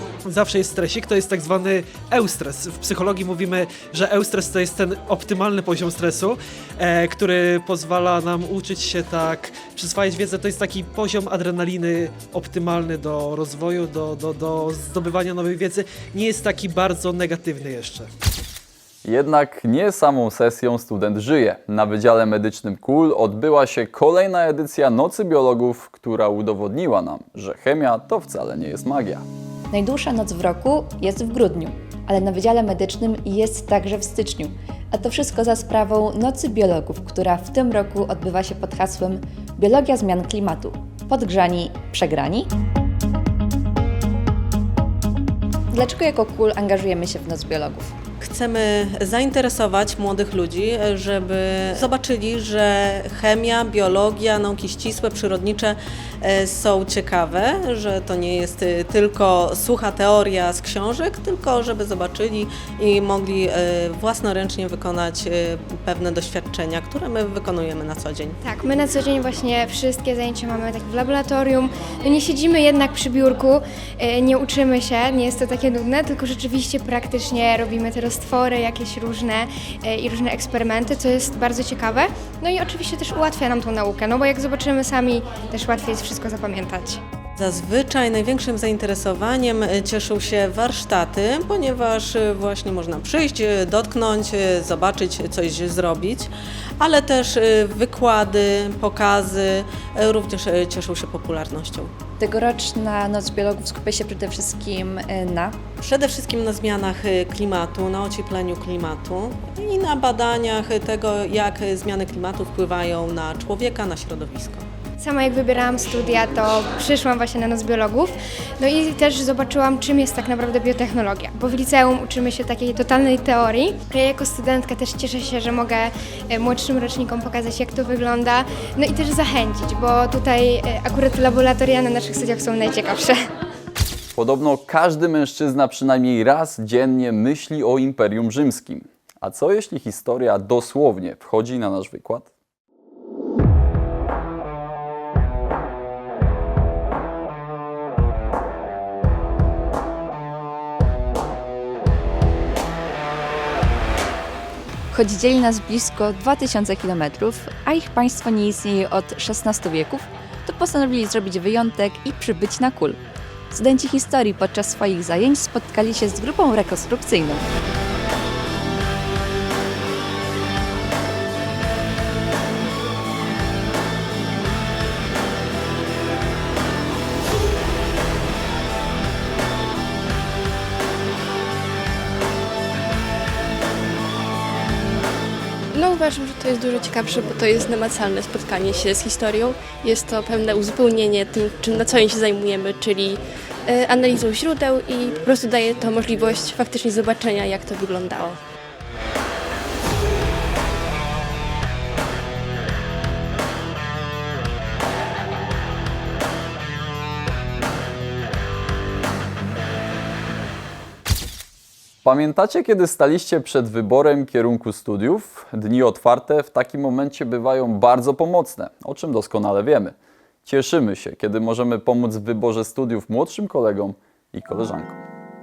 zawsze jest stresik, to jest tak zwany eustres. W psychologii mówimy, że eustres to jest ten optymalny poziom stresu, e, który pozwala nam uczyć się tak, przyswajać wiedzę. To jest taki poziom adrenaliny optymalny do rozwoju, do, do, do zdobywania nowej wiedzy. Nie jest taki bardzo negatywny jeszcze. Jednak nie samą sesją student żyje. Na Wydziale Medycznym KUL odbyła się kolejna edycja Nocy Biologów, która udowodniła nam, że chemia to wcale nie jest magia. Najdłuższa noc w roku jest w grudniu, ale na Wydziale Medycznym jest także w styczniu. A to wszystko za sprawą Nocy Biologów, która w tym roku odbywa się pod hasłem Biologia zmian klimatu. Podgrzani, przegrani. Dlaczego jako KUL angażujemy się w Noc Biologów? Chcemy zainteresować młodych ludzi, żeby zobaczyli, że chemia, biologia, nauki ścisłe, przyrodnicze e, są ciekawe, że to nie jest e, tylko sucha teoria z książek, tylko żeby zobaczyli i mogli e, własnoręcznie wykonać pewne doświadczenia, które my wykonujemy na co dzień. Tak, my na co dzień właśnie wszystkie zajęcia mamy tak w laboratorium. No nie siedzimy jednak przy biurku, nie uczymy się, nie jest to takie nudne, tylko rzeczywiście praktycznie robimy te roztwory jakieś różne y, i różne eksperymenty, co jest bardzo ciekawe. No i oczywiście też ułatwia nam tą naukę, no bo jak zobaczymy sami, też łatwiej jest wszystko zapamiętać. Zazwyczaj największym zainteresowaniem e, cieszą się warsztaty, ponieważ e, właśnie można przyjść, e, dotknąć, zobaczyć, coś zrobić, ale też wykłady, pokazy również cieszą się popularnością. Tegoroczna Noc Biologów skupia się przede wszystkim na Przede wszystkim na zmianach klimatu, na ociepleniu klimatu i na badaniach tego, jak zmiany klimatu wpływają na człowieka, na środowisko. Sama jak wybierałam studia, to przyszłam właśnie na Noc Biologów, no i też zobaczyłam, czym jest tak naprawdę biotechnologia, bo w liceum uczymy się takiej totalnej teorii. Ja jako studentka też cieszę się, że mogę e, młodszym rocznikom pokazać, jak to wygląda, no i też zachęcić, bo tutaj e, akurat laboratoria na naszych studiach są najciekawsze. Podobno każdy mężczyzna przynajmniej raz dziennie myśli o Imperium Rzymskim. A co jeśli historia dosłownie wchodzi na nasz wykład? Choć dzieli nas blisko 2000 km, a ich państwo nie istnieje od XVI wieków, to postanowili zrobić wyjątek i przybyć na kul. Studenci historii podczas swoich zajęć spotkali się z grupą rekonstrukcyjną. Uważam, że to jest dużo ciekawsze, bo to jest namacalne spotkanie się z historią. Jest to pewne uzupełnienie tym, czym na co dzień się zajmujemy, czyli e, analizą źródeł i po prostu daje to możliwość faktycznie zobaczenia, jak to wyglądało. Pamiętacie, kiedy staliście przed wyborem kierunku studiów? Dni otwarte w takim momencie bywają bardzo pomocne, o czym doskonale wiemy. Cieszymy się, kiedy możemy pomóc w wyborze studiów młodszym kolegom i koleżankom.